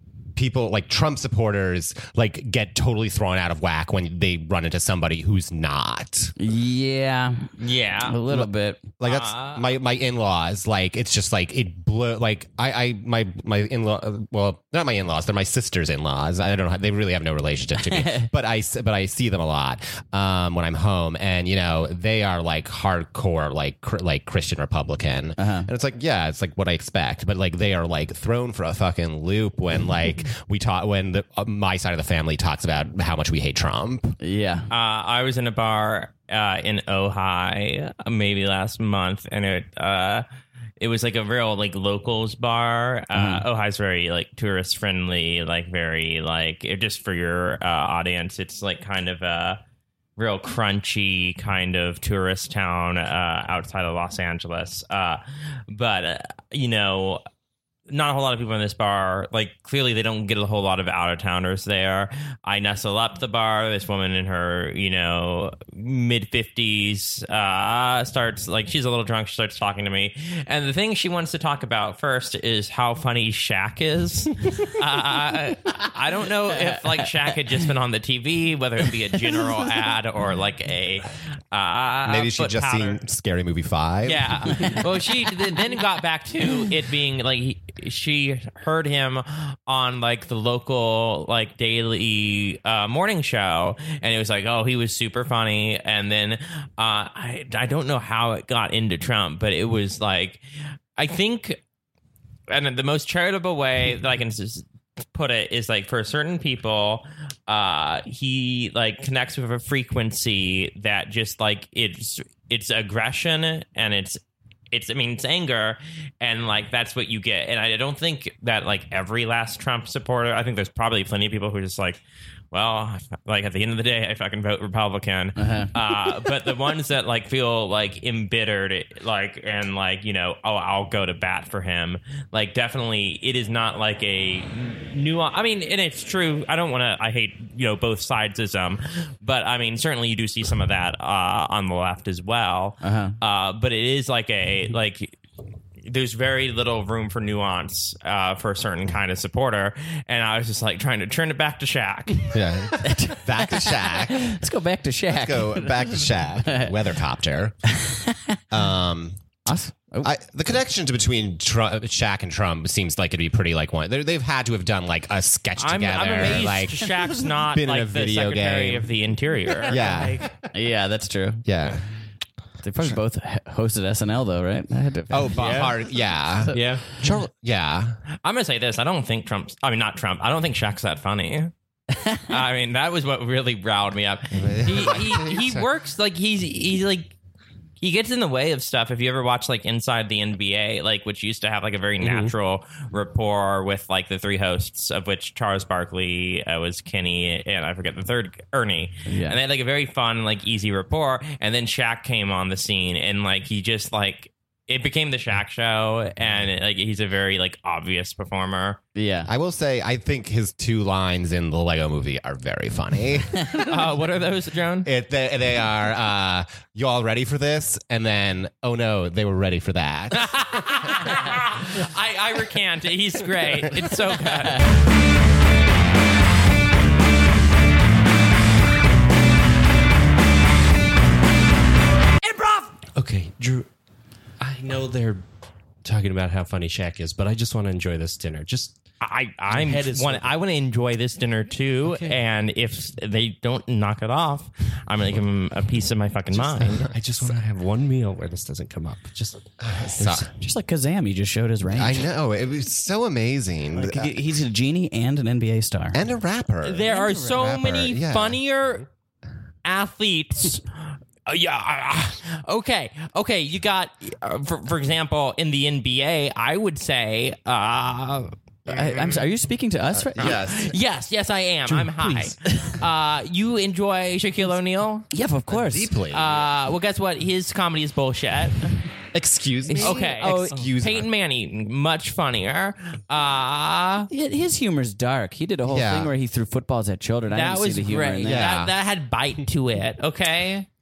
people like Trump supporters like get totally thrown out of whack when they run into somebody who's not. Yeah, a yeah. little bit. Like that's my my in laws. Like it's just like it blew. Like I I my my in law. Well, not my in laws. They're my sister's in laws. I don't. know. They really have no relationship to me. but I s- but I see them a lot um, when I'm home, and you know they are like hardcore like cr- like Christian Republican, Uh-huh. and it's like yeah, it's like what I expect. But like they are like thrown for a fucking loop when like we talk when the, uh, my side of the family talks about how much we hate Trump. Yeah. Uh, I was in a bar uh, in Ojai uh, maybe last month, and it uh, it was like a real like locals bar. Uh, Ojai's very like tourist friendly, like very like it- just for your uh, audience. It's like kind of a real crunchy kind of tourist town uh, outside of Los Angeles. Uh, but uh, you know, not a whole lot of people in this bar. Like clearly they don't get a whole lot of out of towners there. I nestle up the bar. This woman in her, you know, mid fifties, uh, starts like she's a little drunk, she starts talking to me. And the thing she wants to talk about first is how funny Shaq is. uh, I don't know if like Shaq had just been on the TV, whether it be a general ad or like a uh Maybe she foot just powder. seen Scary Movie Five. Yeah. Well, she th- then got back to it being like he, she heard him on like the local like daily uh, morning show, and it was like, oh, he was super funny. And then uh, I I don't know how it got into Trump, but it was like I think and the most charitable way that I can s- put it is like for certain people, uh, he like connects with a frequency that just like it's it's aggression and it's it's I mean it's anger and like that's what you get. And I don't think that like every last Trump supporter. I think there's probably plenty of people who are just like. Well, like at the end of the day, I fucking vote Republican. Uh-huh. uh but the ones that like feel like embittered, like and like you know, oh, I'll go to bat for him. Like definitely, it is not like a nuance. I mean, and it's true. I don't want to. I hate you know both sidesism, but I mean certainly you do see some of that uh, on the left as well. Uh-huh. Uh, but it is like a like there's very little room for nuance uh, for a certain kind of supporter, and I was just like trying to turn it back to Shaq. Yeah. back to Shaq. Let's go back to Shaq. Go back to Shaq. Weathercopter. Um, Us? Oh, I, the connection to between Trump, Uh, Shaq and Trump seems like it'd be pretty like one. They're, they've had to have done like a sketch I'm, together. I'm amazed like, Shaq's not been in like a video the Secretary game. of the Interior. yeah, yeah, that's true. yeah. They probably both h- hosted SNL though, right? I had to. Oh, Bahar, yeah, yeah. yeah. Charles, yeah. I'm gonna say this. I don't think Trump's. I mean, not Trump. I don't think Shaq's that funny. I mean, that was what really riled me up. He he, he works like he's he's like he gets in the way of stuff. If you ever watch like Inside the NBA, like which used to have like a very Mm-hmm. natural rapport with like the three hosts, of which Charles Barkley uh, was Kenny, and I forget the third Ernie, Yeah. and they had like a very fun like easy rapport. And then Shaq came on the scene, and like he just like. It became the Shaq show, and like he's a very like obvious performer. yeah. I will say, I think his two lines in the Lego Movie are very funny. uh, what are those, Joan? it, they, they are, uh, you all ready for this? And then, oh no, they were ready for that. I, I recant. He's great. It's so good. Improv! Okay, Drew. I know they're talking about how funny Shaq is, but I just want to enjoy this dinner. Just I I'm Head is want, swivel. I want to enjoy this dinner too, and if they don't knock it off, I'm gonna give them a piece of my fucking mind. I just want to have one meal where this doesn't come up. Just Sorry. Just like Kazam, he just showed his range. I know. It was so amazing. Like, he- He's a genie and an NBA star. and a rapper. There are so rapper, many yeah. funnier athletes. Uh, yeah. I- I- okay. Okay. You got, uh, for, for example, in the NBA, I would say, uh, I, I'm sorry, are you speaking to us? Uh, right- yes. yes, yes, I am. I'm high. Uh, you enjoy Shaquille O'Neal? Yeah, of course. Deeply. Uh, well, guess what? His comedy is bullshit. Excuse me. Okay. oh, Oh, Excuse me. Peyton Manning, much funnier. Uh, Yeah, His humor's dark. He did a whole Yeah. thing where he threw footballs at children. I that didn't was see the humor great. in that. Yeah. That, that had bite to it. Okay.